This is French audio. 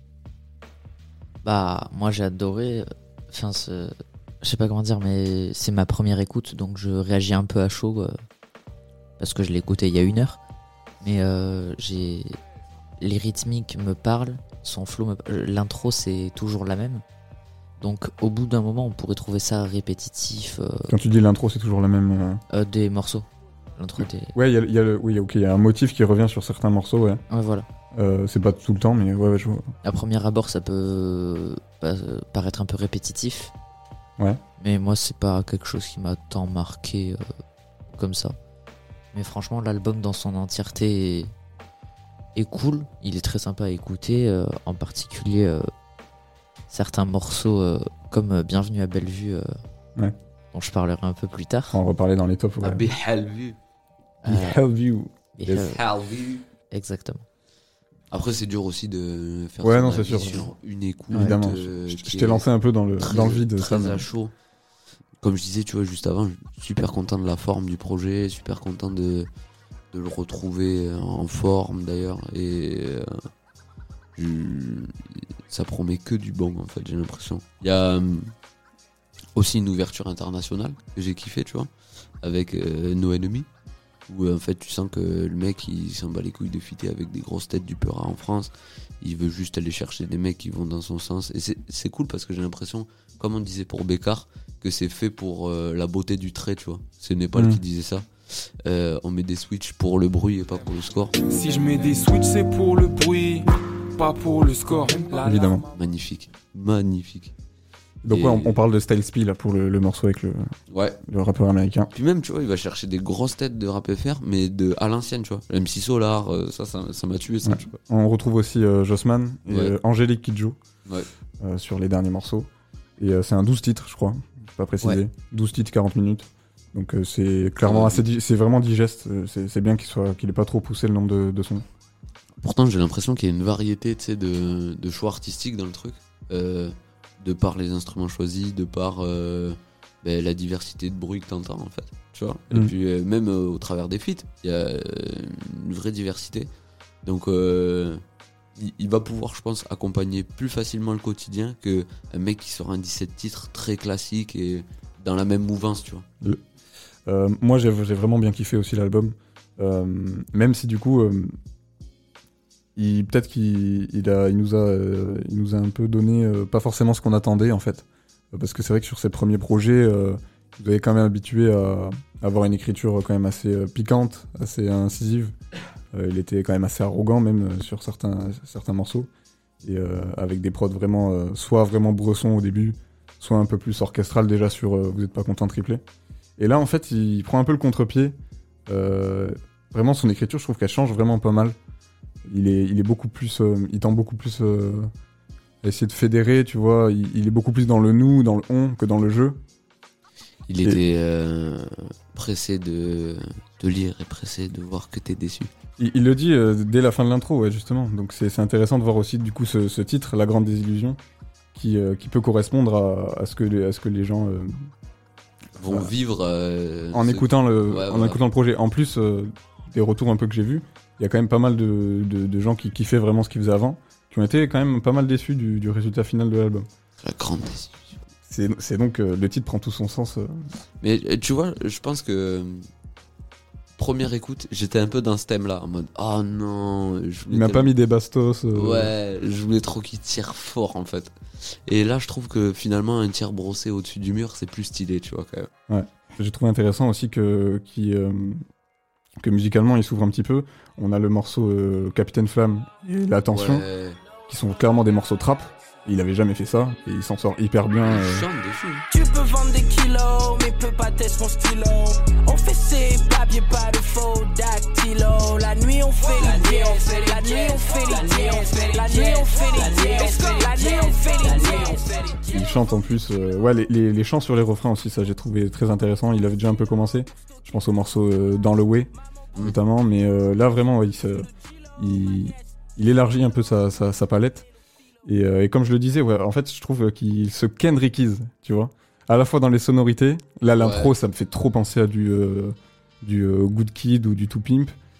Bah, moi j'ai adoré. Enfin, je sais pas comment dire, mais c'est ma première écoute, donc je réagis un peu à chaud euh, parce que je l'ai écouté il y a une heure. Mais euh, j'ai les rythmiques me parlent, son flow, me- l'intro c'est toujours la même. Donc au bout d'un moment, on pourrait trouver ça répétitif euh, Quand tu dis l'intro, c'est toujours la même. des morceaux. L'intro des. Ouais, il y a, il y a le- oui, ok, il y a un motif qui revient sur certains morceaux, ouais. Ouais, voilà. Euh, c'est pas tout le temps, mais ouais, ouais, je vois. À premier abord, ça peut pa- paraître un peu répétitif. Ouais. Mais moi, c'est pas quelque chose qui m'a tant marqué euh, comme ça. Mais franchement, l'album dans son entièreté est, est cool. Il est très sympa à écouter. euh, en particulier, euh, certains morceaux euh, comme euh, Bienvenue à Bellevue, euh, Ouais. dont je parlerai un peu plus tard. On va en reparler dans les tops. Ah, Ouais. Bellevue. Euh, Bellevue. et, Yes. exactement. Après, c'est dur aussi de faire Ouais, son non, c'est avis sûr. sur une écoute. Évidemment, euh, je, qui t'ai est lancé un peu dans le, très- dans le vide, très ça. à mais- chaud. Comme je disais, tu vois, juste avant, je suis super content de la forme du projet, super content de, de le retrouver en forme d'ailleurs. Et euh, je- ça promet que du bon, en fait, j'ai l'impression. Il y a euh, aussi une ouverture internationale que j'ai kiffé, tu vois, avec euh, No Enemy. Où en fait tu sens que le mec il s'en bat les couilles de fitter avec des grosses têtes du Peura en France. Il veut juste aller chercher des mecs qui vont dans son sens. Et c'est- c'est cool parce que j'ai l'impression, comme on disait pour Bécard, que c'est fait pour euh, la beauté du trait, tu vois. C'est Népal Mm. qui disait ça. Euh, on met des switches pour le bruit et pas pour le score. Si je mets des switches, c'est pour le bruit, pas pour le score. La, la. Évidemment. Magnifique. Magnifique. Donc, Et- ouais, on, on parle de Style Spy là pour le, le morceau avec le, Ouais. le rappeur américain. Puis même, tu vois, il va chercher des grosses têtes de rap FR, mais de, à l'ancienne, tu vois. MC Solar, euh, ça, ça ça m'a tué, ça, Ouais. tu vois. On retrouve aussi euh, Jossman et Ouais. euh, Angélique qui joue euh, sur les derniers morceaux. Et euh, c'est un 12 titres, je crois. Je pas précisé. Ouais. 12 titres, 40 minutes. Donc c'est clairement assez. C'est vraiment digeste. C'est bien qu'il soit qu'il ait pas trop poussé le nombre de, de sons. Pourtant, j'ai l'impression qu'il y a une variété de, de choix artistiques dans le truc. Euh, de par les instruments choisis, de par euh, ben, la diversité de bruit que t'entends, en fait. Tu vois Et Mm. puis, euh, même euh, au travers des feats, il y a une vraie diversité. Donc, il, il va pouvoir, je pense, accompagner plus facilement le quotidien que un mec qui sort un 17 titres très classique et dans la même mouvance, tu vois. Moi, j'ai vraiment bien kiffé aussi l'album. Même si du coup, il peut-être qu'il il a, il nous a, euh, il nous a un peu donné euh, pas forcément ce qu'on attendait en fait, Euh, parce que c'est vrai que sur ses premiers projets, euh, vous avez quand même habitué à avoir une écriture quand même assez euh, piquante, assez incisive. Euh, il était quand même assez arrogant même euh, sur certains, certains morceaux, et euh, avec des prods vraiment, euh, soit vraiment bresson au début, soit un peu plus orchestral déjà sur euh, Vous êtes pas content triplé. Et là, en fait, il prend un peu le contre-pied. Euh, vraiment, son écriture, je trouve qu'elle change vraiment pas mal. Il est, il est beaucoup plus. euh, il tend beaucoup plus euh, à essayer de fédérer, tu vois. Il, il est beaucoup plus dans le nous, dans le on, que dans le jeu. Il Et- était euh, pressé de, de lire et pressé de voir que t'es déçu. Il, il le dit dès la fin de l'intro, ouais, justement. Donc c'est intéressant de voir aussi, du coup, ce, ce titre, La Grande Désillusion, qui, qui peut correspondre à, à ce, que les, à ce que les gens. Vont vivre en écoutant le en écoutant le projet. En plus des retours un peu que j'ai vus, il y a quand même pas mal de, de, de gens qui kiffaient vraiment ce qu'ils faisaient avant, qui ont été quand même pas mal déçus du, du résultat final de l'album. La grande décision. C'est donc euh, le titre prend tout son sens. euh. Mais euh, tu vois, je pense que première écoute, j'étais un peu dans ce thème-là, en mode oh non, je voulais Il m'a pas tellement- mis des bastos. euh, Ouais, je voulais trop qu'il tire fort en fait. Et là, je trouve que finalement, un tir brossé au-dessus du mur, c'est plus stylé, tu vois, quand même. J'ai trouvé intéressant aussi que qui euh, que musicalement il s'ouvre un petit peu. On a le morceau euh, Capitaine Flamme et l'attention Ouais. qui sont clairement des morceaux trap. Il avait jamais fait ça et il s'en sort hyper bien. Il euh. chante dessus. Tu peux vendre des kilos, mais peux pas tester mon stylo. On fait ses papiers, pas de faux dactylo. La nuit on fait les dièses, la nuit on fait les dièses, la nuit on fait les dièses, la nuit on fait les dièses. Il chante en plus. euh, ouais, les, les, les chants sur les refrains aussi, ça j'ai trouvé très intéressant. Il avait déjà un peu commencé. Je pense au morceau euh, Dans le Way, Mm. notamment. Mais là, vraiment, ouais, il, se- il, il élargit un peu sa, sa, sa palette. Et, euh, et comme je le disais, ouais, en fait, je trouve qu'il se Kendrickise, tu vois. À la fois dans les sonorités. Là, l'intro, Ouais. ça me fait trop penser à du, euh, du euh, Good Kid ou du Too Pimp.